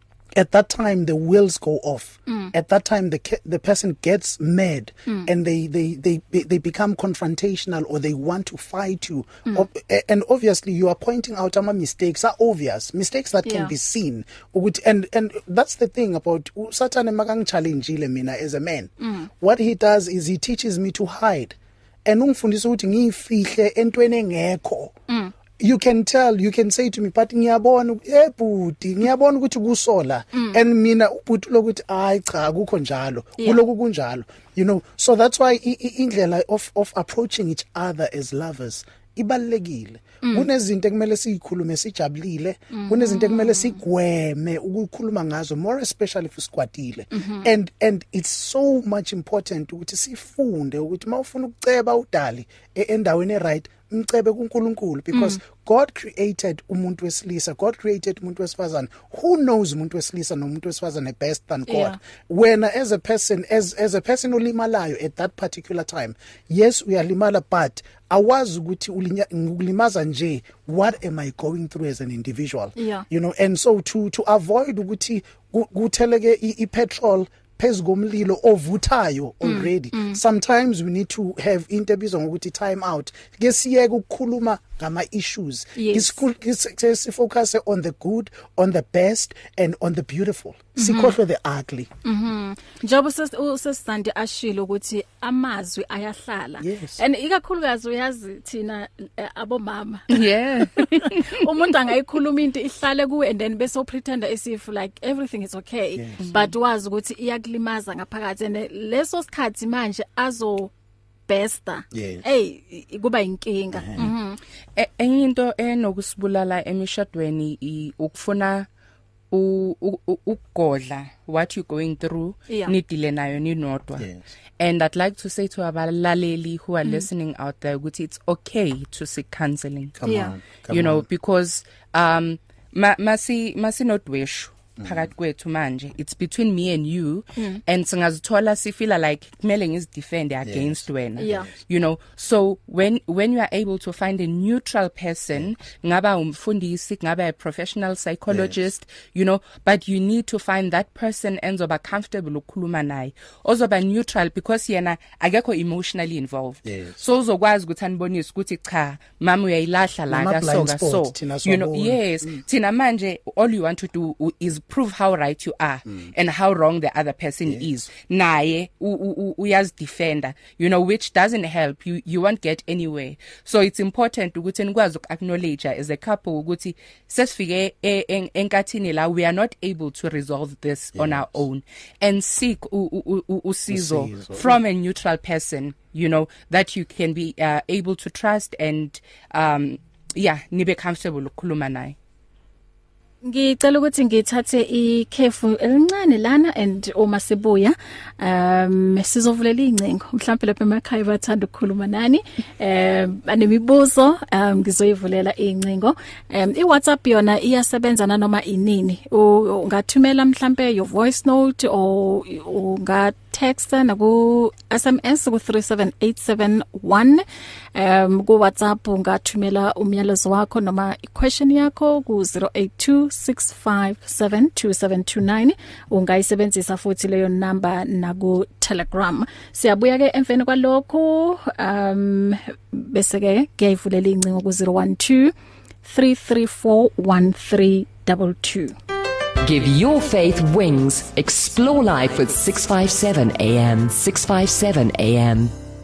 at that time the wheels go off mm. at that time the ca- the person gets mad mm. and they they they be- they become confrontational or they want to fight you mm. Ob- a- and obviously you are pointing out ama mistakes are obvious mistakes that yeah. Yeah. can be seen ukuthi and and that's the thing about u- Satan makangichallengile mina as a man mm. what he does is he teaches me to hide and ungifundisa ukuthi ngiyifihle entweni engekho you can tell you can say to me but ngiyabona hey budi ngiyabona ukuthi kusola and mina ubhuti lokuthi hayi cha akukho njalo Yeah. kuloku kunjalo you know so that's why i- i- indlela of of approaching each other as lovers ibalekile kunezinto ekumele sizikhulume sijabulile kunezinto ekumele sigweme ukukhuluma ngazo more especially if usigwadile and and it's so much important ukuthi sifunde ukuthi mawufuna ukuceba udali e- endaweni right umcebe kuNkulunkulu because God created umuntu wesilisa God created umuntu wesifazane who knows umuntu wesilisa nomuntu wesifazane best than God Yeah. yeah. wena as a person as as a person olimalayo at that particular time yes uyalimala but awazi ukuthi ulinya- ngikulimaza nje what am i going through as an individual Yeah. you know and so to to avoid ukuthi ku- kutheleke i- ipetrol phezukomlilo ovuthayo already mm, mm. sometimes we need to have into ebizwa ngokuthi time out ke siyeke ukukhuluma ngama issues Yes. sifocus on the good on the best and on the beautiful sikhohle the ugly njengoba uses- usesisandi ashilo ukuthi amazwi ayahlala Yes. and ikakhulukazi uyazi thina eh, abomama yeah umuntu angayikhuluma into ihlale kuwe and then bese upretenda isif like everything is okay yes. but wazi ukuthi iyakulimaza ngaphakathi and leso sikhathi manje azo besta Yes. hey i- kuba inkinga mhm E- enye into enokusibulala emishadweni i- ukufuna u- u- u- ukugodla what you going through Yeah. nidile nayo ninodwa Yes. and i'd like to say to abalaleli who are mm. listening out there ukuthi it's okay to seek counseling come Yeah. on come you know on. because um ma- masi masinodweshu phakathi kwethu manje it's between me and you mm. and singazithola sifila like kumele ngizidefend against yes. wena Yeah. you know so when when you are able to find a neutral person ngaba umfundisi ngaba a professional psychologist yes. you know but you need to find that person enzoba comfortable ukukhuluma naye ozoba neutral because yena akekho emotionally involved Yes. so uzokwazi ukuthi anibonise ukuthi cha mama uyayilahla la Nama ka so blind ka spots so thina you know siwabona. yes mm. thina manje all you want to do u- is prove how right you are mm. and how wrong the other person yes. is naye u- u- u- uyazidefenda you know which doesn't help you you won't get anywhere so it's important ukuthi nikwazi ukuacknowledge as a couple ukuthi sesifike e- en- enkathini la we are not able to resolve this yes. on our own and seek u- u- u- usizo Usizo. from a neutral person you know that you can be uh, able to trust and um yeah nibe comfortable ukukhuluma naye ngicela ukuthi ngithathe ikhefu elincane lana and uma sibuya um sizovulela incingo mhlawumbe lapha emakhaya bathanda ukukhuluma nani um anemibuzo um ngizoyivulela incingo um iWhatsApp yona iyasebenza nanoma inini U- ungathumela mhlawumbe your voice note or unga text na ku SMS ku 37871 um ku WhatsApp ungathumela umyalezo wakho noma iquestion yakho ku 0826572729 ungayisebenzisa futhi leyo number na ku Telegram siyabuya ke emveni kwalokho um bese ke ngiyayivulela incingo ku 012 3341322 Give your faith wings. Explore life with 657 AM. 657 AM.